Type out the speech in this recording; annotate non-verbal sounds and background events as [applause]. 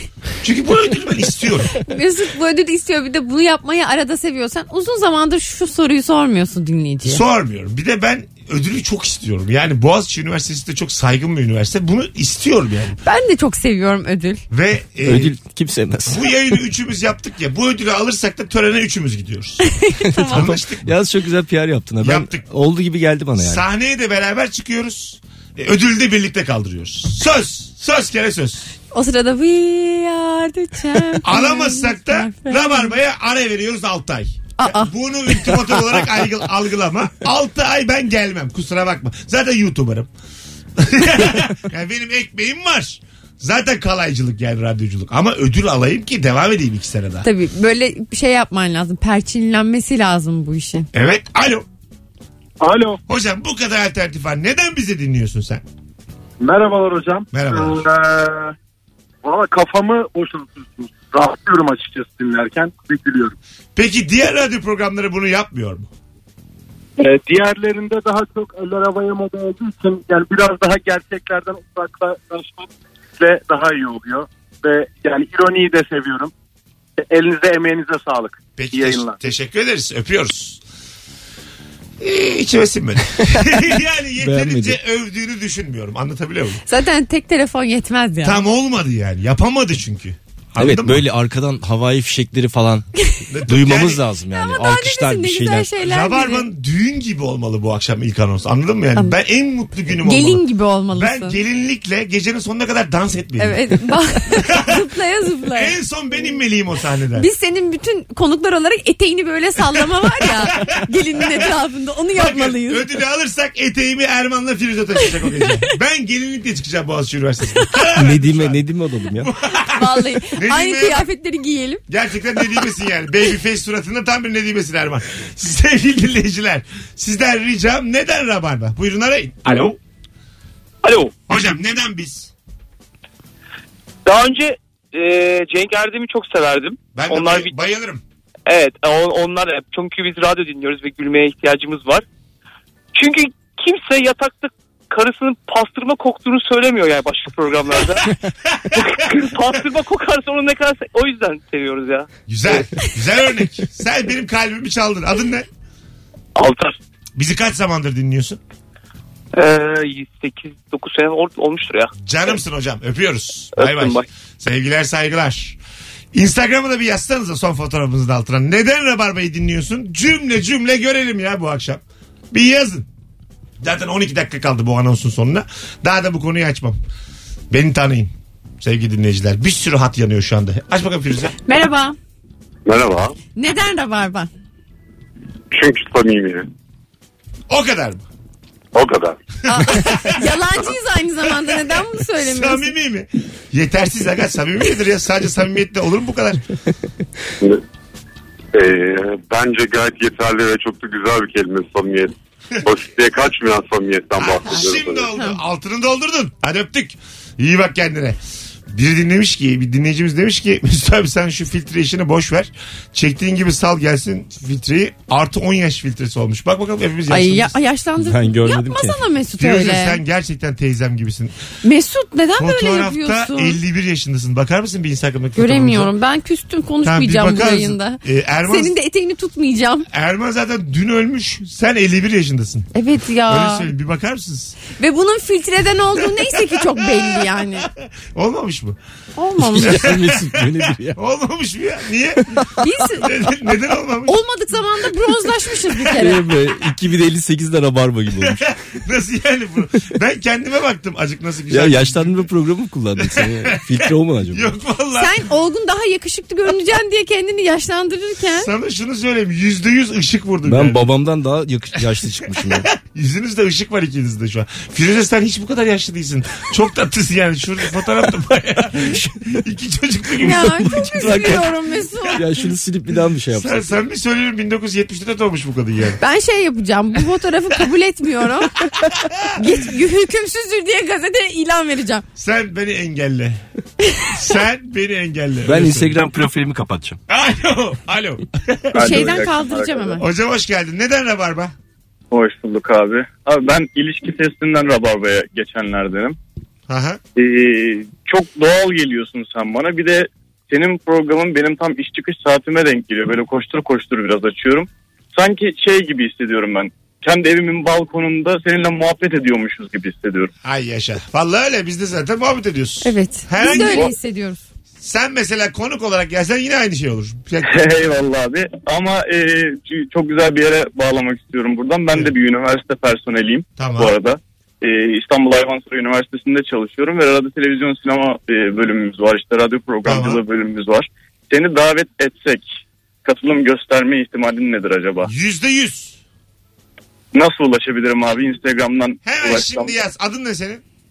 Çünkü bunu ödülü ben istiyorum. Mesut bu ödülü istiyor bir de bunu yapmayı arada seviyorsan uzun zamandır şu soruyu sormuyorsun dinleyiciye. Sormuyorum. Bir de ben ödülü çok istiyorum. Yani Boğaziçi Üniversitesi de çok saygın bir üniversite. Bunu istiyorum yani. ben de çok seviyorum ödül. Ve e, Ödül kim sevmez? Bu yayını üçümüz yaptık ya. Bu ödülü alırsak da törene üçümüz [laughs] gidiyoruz. Anlaştık mı? Yalnız çok güzel PR yaptın ha. Ben, Yaptık. Oldu gibi geldi bana yani. Sahneye de beraber çıkıyoruz. E, ödülü de birlikte kaldırıyoruz. Söz. Söz kere söz. O sırada we are the champions. Alamazsak da Rabarba'ya ara veriyoruz 6 ay. Aa. Bunu ultimatum olarak [laughs] algı- algılama. 6 ay ben gelmem kusura bakma. Zaten [laughs] YouTuber'ım. yani benim ekmeğim var. Zaten kalaycılık yani radyoculuk. Ama ödül alayım ki devam edeyim 2 sene daha. [laughs] Tabii böyle bir şey yapman lazım. Perçinlenmesi lazım bu işin. Evet. Alo. Alo. Hocam bu kadar alternatif var. Neden bizi dinliyorsun sen? Merhabalar hocam. Merhabalar. Ee, Valla kafamı boşaltıyorsunuz. Rahatlıyorum açıkçası dinlerken ve gülüyorum. Peki diğer radyo programları bunu yapmıyor mu? Ee, diğerlerinde daha çok eller havaya moda olduğu için yani biraz daha gerçeklerden uzaklaşmak ve daha iyi oluyor. Ve yani ironiyi de seviyorum. Elinize emeğinize sağlık. Peki İyi te- yayınlar. teşekkür ederiz. Öpüyoruz. Ee, içime sinmedi. [laughs] yani yeterince Beğenmedi. övdüğünü düşünmüyorum. Anlatabiliyor muyum? Zaten tek telefon yetmez ya. Tam olmadı yani. Yapamadı çünkü. Anladın evet mı? böyle arkadan havai fişekleri [laughs] falan Yani duymamız lazım yani. Ama daha Alkışlar ne bir güzel şeyler. Hani şeyler. dedi. Rabarbanın düğün gibi olmalı bu akşam ilk anons. Anladın mı yani? Ben en mutlu günüm Gelin olmalı. gibi [laughs] olmalısın. Ben gelinlikle gecenin sonuna kadar dans etmeyeyim. Evet. Bak, zıplaya zıplaya. vallahi. En son ben inmeliyim o sahneden. Biz senin bütün konuklar olarak eteğini böyle sallama var [laughs] ya gelinin etrafında onu yapmalıyız. Ödülü alırsak eteğimi Erman'la Firuze taşıyacak o gece. Ben gelinlikle çıkacağım Boğaziçi Üniversitesi'ne. Karar şey [laughs] verdim şu Nedim'e an. Nedim'e olalım [laughs] ya. Vallahi diyeyim aynı ya? kıyafetleri giyelim. Gerçekten nedimesin yani. Baby face suratında tam bir nedimesin Erman. Sevgili dinleyiciler. Sizden ricam neden rabarba? Buyurun arayın. Alo. Alo. Hocam neden biz? Daha önce e, Cenk Erdem'i çok severdim. Ben de onlar bay- bir- bayılırım. evet e, on- onlar çünkü biz radyo dinliyoruz ve gülmeye ihtiyacımız var. Çünkü kimse yatakta karısının pastırma koktuğunu söylemiyor yani başka [laughs] programlarda. pastırma kokarsa onu ne kadar se- o yüzden seviyoruz ya. [laughs] Güzel. Güzel örnek. Sen benim kalbimi çaldın. Adın ne? Altar. Bizi kaç zamandır dinliyorsun? Ee, 8-9 sene ol- olmuştur ya. Canımsın hocam. Öpüyoruz. Bay Öptüm, bay. bay. Sevgiler saygılar. Instagram'a da bir yazsanıza son fotoğrafınızın altına. Neden Rabarba'yı dinliyorsun? Cümle cümle görelim ya bu akşam. Bir yazın. Zaten 12 dakika kaldı bu anonsun sonuna. Daha da bu konuyu açmam. Beni tanıyın. Sevgili dinleyiciler. Bir sürü hat yanıyor şu anda. Aç bakalım Firuze. Merhaba. Merhaba. [laughs] Neden rabarba? Çünkü samimi. O kadar mı? O kadar. Aa, Yalancıyız aynı zamanda neden bunu söylemiyorsun? Samimi mi? Yetersiz aga samimidir ya. Sadece samimiyetle olur mu bu kadar? Ee, bence gayet yeterli ve çok da güzel bir kelime [laughs] samimiyet. Basitliğe kaçmayan samimiyetten bahsediyoruz. Şimdi oldu. Altını doldurdun. Hadi öptük. İyi bak kendine. Bir dinlemiş ki bir dinleyicimiz demiş ki [laughs] Mesut abi sen şu filtre işini boş ver. Çektiğin gibi sal gelsin filtreyi. Artı 10 yaş filtresi olmuş. Bak bakalım hepimiz Ay yaşlıyız. ya, yaşlandın. Ben görmedim Yapma ki. sana Mesut Firuze, öyle. sen gerçekten teyzem gibisin. Mesut neden böyle Fotoğrafta yapıyorsun? 51 yaşındasın. Bakar mısın bir Instagram'daki Göremiyorum. Ben küstüm konuşmayacağım Ha, bir bu bakarsın. yayında. Ee, Erman- Senin de eteğini tutmayacağım. fotoğrafımıza? Erman zaten dün ölmüş. Sen 51 yaşındasın. Evet Öyle ya. söyleyeyim. Bir bakar mısınız? Ve bunun filtreden olduğu neyse ki çok belli [laughs] yani. Olmamış mı? [laughs] Olmamış. Mesut böyle bir [laughs] ya. Olmamış mı ya? Niye? [laughs] Biz neden, neden olmamış? olmadık zamanda bronzlaşmışız bir kere. Şey böyle 2058'de rabarba gibi [laughs] olmuş. Nasıl yani bu? Ben kendime baktım acık nasıl güzel. Ya yaşlanma programı mı kullandın sen? ya? Filtre o mu acaba? Yok vallahi. Sen olgun daha yakışıklı görüneceksin diye [laughs] kendini yaşlandırırken Sana şunu söyleyeyim. Yüzde yüz ışık vurdum. Ben yani. babamdan daha yakış- yaşlı çıkmışım ya. Yüzünüzde ışık var ikinizde şu an. Firuze sen hiç bu kadar yaşlı değilsin. Çok tatlısın yani. Şurada fotoğrafta bayağı. [laughs] İki çocuklu gibi. ya çok üzülüyorum Mesut. Ya şunu silip bir daha mı şey Sen, yapsak? sen bir söylerim 1974'te doğmuş bu kadın yani. Ben şey yapacağım. Bu fotoğrafı kabul etmiyorum. Git hükümsüzdür diye gazeteye ilan vereceğim. Sen beni engelle. sen beni engelle. Ben Öyle Instagram profilimi kapatacağım. söyleyeyim. Alo. Alo. Şeyden kaldıracağım hemen. Hocam hoş geldin. Neden rabarba? Hoş bulduk abi. Abi ben ilişki testinden Rabarba'ya geçenlerdenim. Aha. Ee, çok doğal geliyorsun sen bana. Bir de senin programın benim tam iş çıkış saatime denk geliyor. Böyle koştur koştur biraz açıyorum. Sanki şey gibi hissediyorum ben. Kendi evimin balkonunda seninle muhabbet ediyormuşuz gibi hissediyorum. Ay yaşa. Vallahi öyle biz de zaten muhabbet ediyoruz. Evet. Biz Herhangi- de öyle hissediyoruz. Sen mesela konuk olarak gelsen yine aynı şey olur. Ya- [laughs] Eyvallah abi. Ama e, çok güzel bir yere bağlamak istiyorum buradan. Ben de bir üniversite personeliyim. Tamam. bu arada. Ee, İstanbul Hayvansaray Üniversitesi'nde çalışıyorum ve arada televizyon sinema e, bölümümüz var. İşte radyo programcılığı Tamam. bölümümüz var. Seni davet etsek katılım gösterme ihtimalin nedir acaba? Yüzde yüz. Nasıl ulaşabilirim abi Instagram'dan? Hemen ulaşsam? şimdi yaz. Adın ne senin?